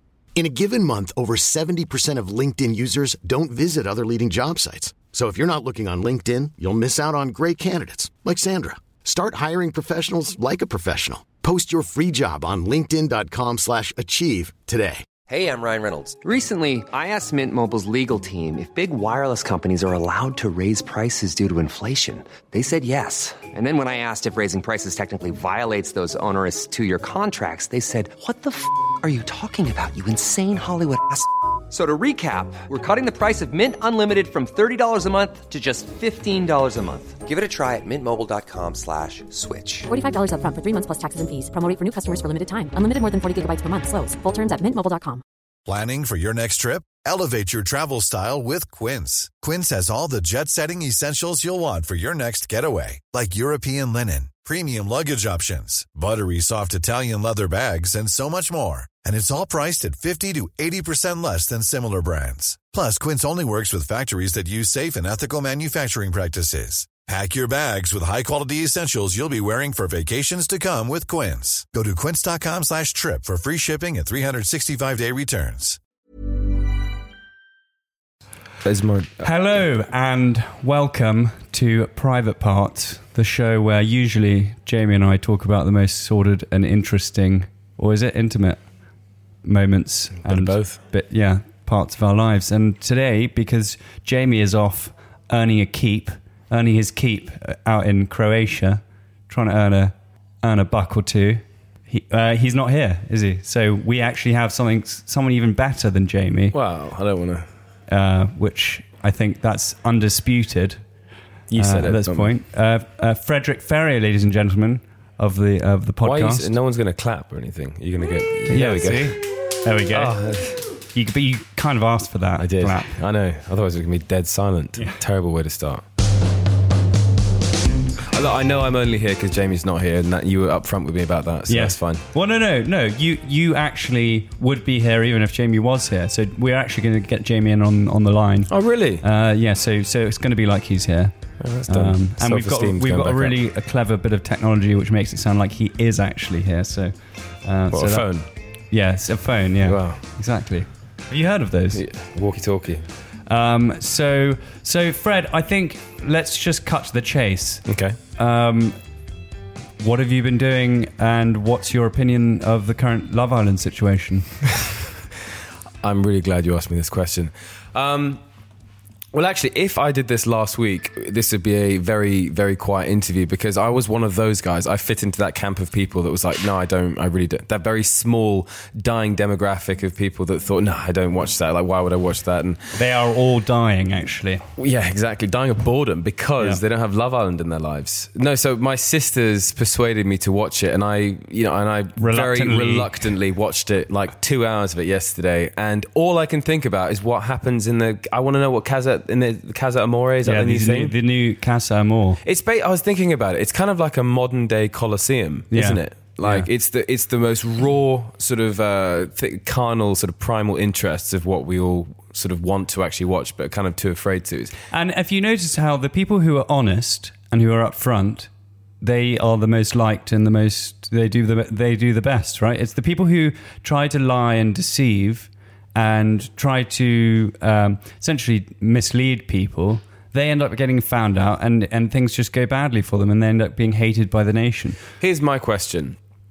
In a given month, over 70% of LinkedIn users don't visit other leading job sites. So if you're not looking on LinkedIn, you'll miss out on great candidates like Sandra. Start hiring professionals like a professional. Post your free job on linkedin.com/achieve slash achieve today. Hey, I'm Ryan Reynolds. Recently, I asked Mint Mobile's legal team if big wireless companies are allowed to raise prices due to inflation. They said yes. And then when I asked if raising prices technically violates those onerous two year contracts, they said, What the f are you talking about, you insane Hollywood ass? f- a-" So to recap, we're cutting the price of Mint Unlimited from $30 a month to just $15 a month. Give it a try at mintmobile.com slash switch. $45 up front for three months plus taxes and fees. Promo rate for new customers for limited time. Unlimited more than 40 gigabytes per month. Slows. Full terms at mintmobile.com. Planning for your next trip? Elevate your travel style with Quince. Quince has all the jet setting essentials you'll want for your next getaway, like European linen, premium luggage options, buttery soft Italian leather bags, and so much more. And it's all priced at 50 to 80% less than similar brands. Plus, Quince only works with factories that use safe and ethical manufacturing practices. Pack your bags with high-quality essentials you'll be wearing for vacations to come with Quince. Go to quince.com slash trip for free shipping and 365-day returns. There's more. Hello and welcome to Private Part, the show where usually Jamie and I talk about the most sordid and interesting, or is it intimate, moments Bit of both. But yeah, parts of our lives. And today, because Jamie is off earning a keep, earning his keep uh, out in Croatia, trying to earn a earn a buck or two. He, uh, he's not here, is he? So we actually have something, someone even better than Jamie Wow, I don't want to. uh, which I think that's undisputed You uh, said it at this not me. point. Uh, uh, Frederick Ferrier, ladies and gentlemen, of the of the Why are you, podcast. s- no one's going to clap or anything. You're going to get. Yeah, there we go. see? There we go. Oh, You, but you kind of asked for that. I did. clap. I know. Otherwise, it can be dead silent. Terrible way to start. Uh, Look, I know I'm only here because Jamie's not here, and that you were upfront with me about that, so Yeah. that's fine. Well, no, no, no. You you actually would be here even if Jamie was here. So we're actually going to get Jamie in on, on the line. Oh, really? Oh, Uh, yeah. So so it's going to be like he's here. Um, that's done. and we've got Self-esteem's we've going got a back up. really a clever bit of technology which makes it sound like he is actually here. So, uh, What, so a that- phone? Yeah, it's a phone. Yeah, Wow. exactly. Have you heard of those? Walkie talkie. Um, so, so Fred, I think let's just cut to the chase. Okay. Um, what have you been doing, and what's your opinion of the current Love Island situation? I'm really glad you asked me this question. Um, well, actually, if I did this last week, this would be a very, very quiet interview because I was one of those guys. I fit into that camp of people that was like, no, I don't, I really don't. That very small, dying demographic of people that thought, no, I don't watch that. Like, why would I watch that? And They are all dying, actually. yeah, exactly. Dying of boredom because Yeah. they don't have Love Island in their lives. No, so my sisters persuaded me to watch it, and I, you know, and I Reluctantly. very reluctantly watched it, like two hours of it yesterday. And all I can think about is what happens in the. I want to know what Casa in the Casa Amore is. that the new the, new, thing? the new Casa Amor. It's. Ba- I was thinking about it. It's kind of like a modern day Colosseum, Yeah. isn't it? Like Yeah. it's the it's the most raw sort of uh, th- carnal sort of primal interests of what we all sort of want to actually watch, but are kind of too afraid to. It's- And if you notice how the people who are honest and who are upfront, they are the most liked and the most they do the they do the best, right? It's the people who try to lie and deceive and try to um, essentially mislead people. They end up getting found out, and and things just go badly for them, and they end up being hated by the nation. Here's my question,